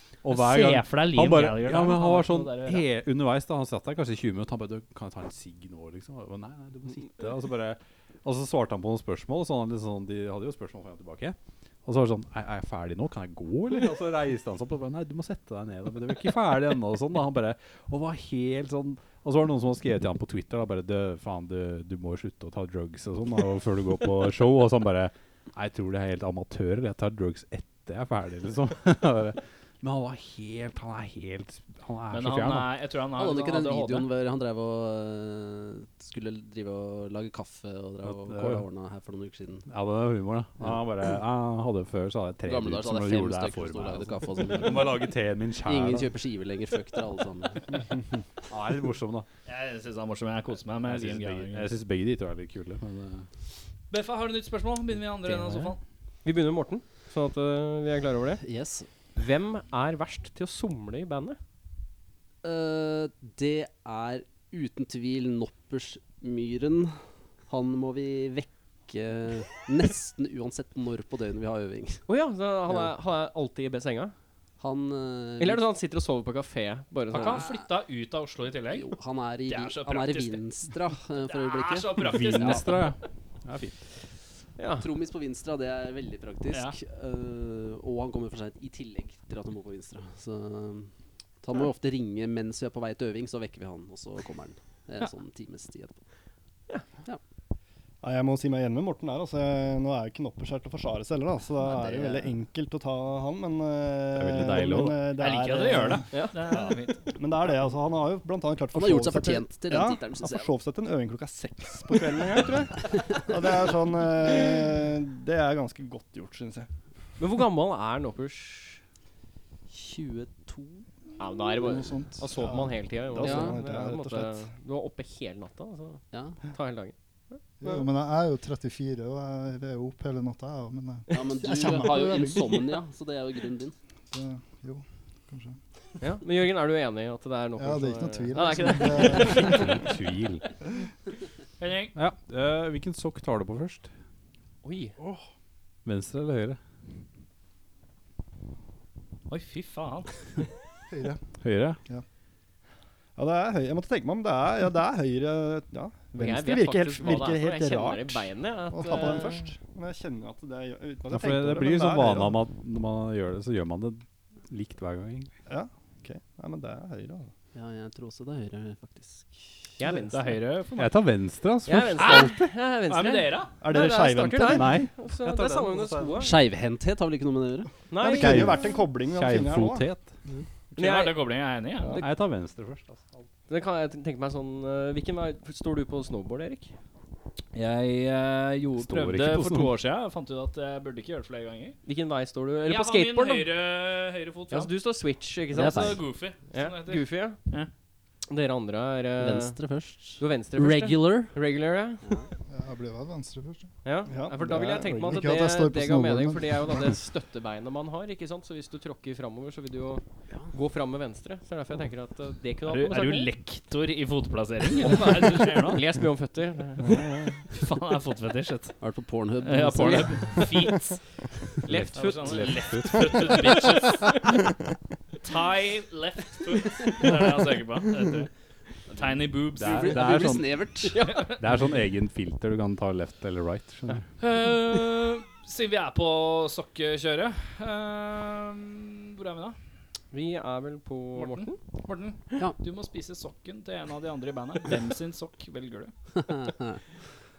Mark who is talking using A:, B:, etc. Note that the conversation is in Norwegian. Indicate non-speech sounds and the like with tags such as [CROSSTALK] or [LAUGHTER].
A: Og hver
B: Se
A: gang
B: for deg
A: han
B: Liam
A: bare,
B: Gallagher.
A: ja,
B: der.
A: men han var
B: ikke
A: sånn
B: noe der å gjøre.
A: he, underveis da Han satt der kanskje i 20 minutter Han bare, du, kan jeg ta en sigg nå liksom og, Nei, nei, du må sitte Og så bare Og så svarte han på noen spørsmål Sånn, sånn De hadde jo spørsmål frem og tilbake Og så var det sånn Er er jeg ferdig nå? Kan jeg gå, eller? Og så reiste han seg opp Og bare, nei, du må sette deg ned Men du er ikke ferdig enda Og sånn da Han bare Og var helt sånn Og så var det noen som hadde skrevet til han på Twitter da Bare, du, faen, du, du må jo slutte å ta drugs og sånn da og Før du går på show Og så han bare Nei, jeg tror det er helt amatører Jeg tar drugs etter jeg er ferdig, liksom [LAUGHS] Bare, men han var helt Han er helt Han er
B: Men
A: så fjern
B: han
A: da.
B: er, jeg tror han har
C: Hadde han ikke den
B: ADHD.
C: videoen hvor han drev og eh, skulle drive og lage kaffe og drev og
A: Ja, det-
C: kåla hårene her for noen uker siden?
A: Ja, det var humor, da. Han bare Jeg hadde før, så hadde jeg tre
C: Gamle
A: minutter
C: dager så
A: som
C: hadde jeg fem
A: gjorde det her for
C: stykker som sto og
A: meg.
C: lagde
A: altså.
C: kaffe og
A: [LAUGHS] Jeg
C: sånn.
A: må lage teen min sjæl.
C: Ingen
A: da.
C: kjøper skiver lenger, fuck dere alle sammen.
A: Han er litt morsom, da.
B: Jeg syns han er morsom. Jeg koser meg med
A: Jeg syns
B: Liam
A: begge, jeg
B: Gallagher.
A: synes begge de to er litt kule. Men eh,
B: Beffa, har du nytt spørsmål? Begynner vi i andre enden av sofaen.
D: Vi begynner med Morten, sånn at eh, vi er klare over det.
C: Yes.
D: Hvem er verst til å somle i bandet?
C: Eh, det er uten tvil Noppersmyren. Han må vi vekke nesten uansett når på døgnet vi har øving.
D: Å ja, så han,
C: Ja.
D: er, han er alltid i be- senga?
C: Han eh,
D: Eller er det sånn at han sitter og sover på kafé? Bare
B: Har
D: sånn
B: ikke han flytta ut av Oslo i tillegg?
C: Jo, han er i,
B: Det er så
C: han er i
B: praktisk, det.
C: Vinstra eh, for
B: Det er
C: øyeblikket.
B: så praktisk!
A: Vinstra, ja. Det er fint.
D: Ja.
C: Trommis på Vinstra, det er veldig praktisk. Eh, og han kommer for seint i tillegg til at han bor på Vinstra. Så um, han må jo ofte ringe mens vi er på vei til øving, så vekker vi han, og så kommer han. En sånn times tid etterpå.
E: Nei, jeg må si meg igjen med Morten der. Altså, jeg, nå er jo ikke Knoppers her til å forsvare seg heller, da, så da
C: Nei,
E: er det jo
C: det-
E: veldig enkelt å ta han, men eh,
A: Det er veldig deilig også, da.
E: men, eh, det
B: Jeg liker
E: er,
B: at dere gjør det.
D: Ja.
B: Det er fint.
E: Men det er det, altså. Han har jo blant annet klart
C: Han har gjort seg
E: forsov til-
C: fortjent til den
E: ja,
C: tittelen, synes
E: Han
C: jeg.
E: forsov seg til en øving klokka seks på kvelden en gang, tror jeg. Og det er sånn eh, Det er ganske godt gjort, syns jeg.
D: Men hvor gammel er Noppers?
C: 22
D: Ja, men da er det
F: Noe
D: bare
F: sånt.
D: Da sover man hele tida.
E: Da
C: sover
D: Ja,
C: man
E: hele
D: det er på
E: tida,
D: en
E: rett og
D: måte- du var oppe hele natta, altså.
C: Ja.
D: Ta hele dagen.
F: Jo, men jeg er jo 34, og jeg er jo opp hele natta, jeg òg. Men jeg,
C: ja, men du
F: kjenner
C: har jo
F: det veldig.
C: insomnia, så det er jo grunnen din.
F: det, jo, kanskje.
D: Ja. Men Jørgen, er du enig i at det er Noppers?
F: Ja, det er ikke
D: som
F: noe tvil.
D: Nei, det er ikke det.
F: altså. Det-
A: Tvil.
B: Henning,
A: Ja. eh, hvilken sokk tar du på først?
D: Oi.
A: Venstre eller høyre?
B: Oi, fy faen.
F: Høyre.
A: Høyre.
E: Ja, det er høyre. Jeg måtte tenke meg om. Det er, ja, det er høyre ja. Venstre
D: Jeg vet
E: virker helt,
D: faktisk hva det er for,
E: virker helt
D: jeg kjenner det i
E: rart
D: beinet. At,
E: å ta på den
D: eh,
E: først. Men jeg kjenner at det er uten at
A: Ja,
E: jeg
A: for det,
E: tenkte over
A: blir jo
E: men
A: sånn
E: det er
A: vane
E: høyre.
A: om at når man gjør det, så gjør man det likt hver gang. egentlig.
E: Ja. Ok, Nei, men det er høyre. Altså.
C: Ja, jeg tror også det er høyre, faktisk.
D: Jeg er
B: Det
D: venstre.
B: er høyre for meg.
A: Jeg tar venstre, altså.
D: Jeg er
A: først.
D: venstre. Jeg er
B: Hva er med
D: venstre.
B: dere, da?
E: Er
D: Nei,
E: dere
D: det er
E: skeivhendte?
D: starter der.
A: Nei.
D: Også,
E: Jeg tar
D: det er samme
E: den,
D: under
E: så er
D: skoa.
C: Skeivhendthet har vel ikke noe med det å gjøre?
D: Nei,
E: Nei, det kunne jo vært en kobling. vi hadde funnet her nå, da.
A: Skeivfotet.
B: Kunne vært en kobling, jeg er enig. Ja.
A: Nei, jeg tar venstre først. Altså.
D: det kan jeg tenke meg sånn eh, Hvilken vei står du på snowboard, Erik?
B: Jeg eh, gjorde,
A: Står
B: prøvde
A: ikke på
B: for
A: snor.
B: to år siden. Jeg fant ut at jeg burde ikke gjøre det flere ganger.
D: Hvilken vei står du? Eller
B: jeg
D: på skateboard,
B: har min
D: da?
B: høyre, høyre fot
D: Ja,
B: fram.
D: så Altså, du står switch, ikke
B: Ja,
D: sant?
C: Det er feil.
B: goofy.
D: Ja.
B: Sånn heter det.
D: Goofy, ja.
B: Ja.
D: Dere andre er eh,
C: Venstre først.
D: Du er venstre først, ja.
C: Regular.
D: Regular, ja.
F: Jeg ble vel venstre først.
D: Ja,
E: Ja,
D: for da
E: det
D: vil jeg
E: er
D: tenke meg at
F: Ikke at jeg
D: det,
F: står på
D: det ga
F: snowboarden,
D: mening,
F: men-
D: for det er jo da det støttebeinet man har, ikke sant? Så hvis du tråkker framover, så vil du jo gå fram med venstre. Så det er derfor jeg tenker at eh, det kunne
B: Er, du,
D: hatt noe
B: er
D: med
B: du
D: saken.
B: lektor i fotplassering? [LAUGHS] eller Hva er det som skjer nå?
D: Les mye om føtter.
B: Fy Faen, det er fotfetisj. vet du.
C: Har vært på Pornhub.
B: Ja, pornhub. [LAUGHS] Feet.
D: Left
B: Det er
D: foot.
B: sånn, Left footed bitches. [LAUGHS] Tie left foot. Det er det jeg søker på. Det heter det. Tiny boobs.
A: Det er,
C: Det
A: det,
C: blir
A: er
C: blir
A: sånn,
C: snevert. Eh,
A: det er sånn egen filter du kan ta left eller right. skjønner du.
B: Eh, Siden vi er på sokkekjøret eh, Hvor er vi da?
D: Vi er vel på Morten?
B: Morten? Morten,
C: Ja.
B: du må spise sokken til en av de andre i bandet. Hvem sin sokk velger du?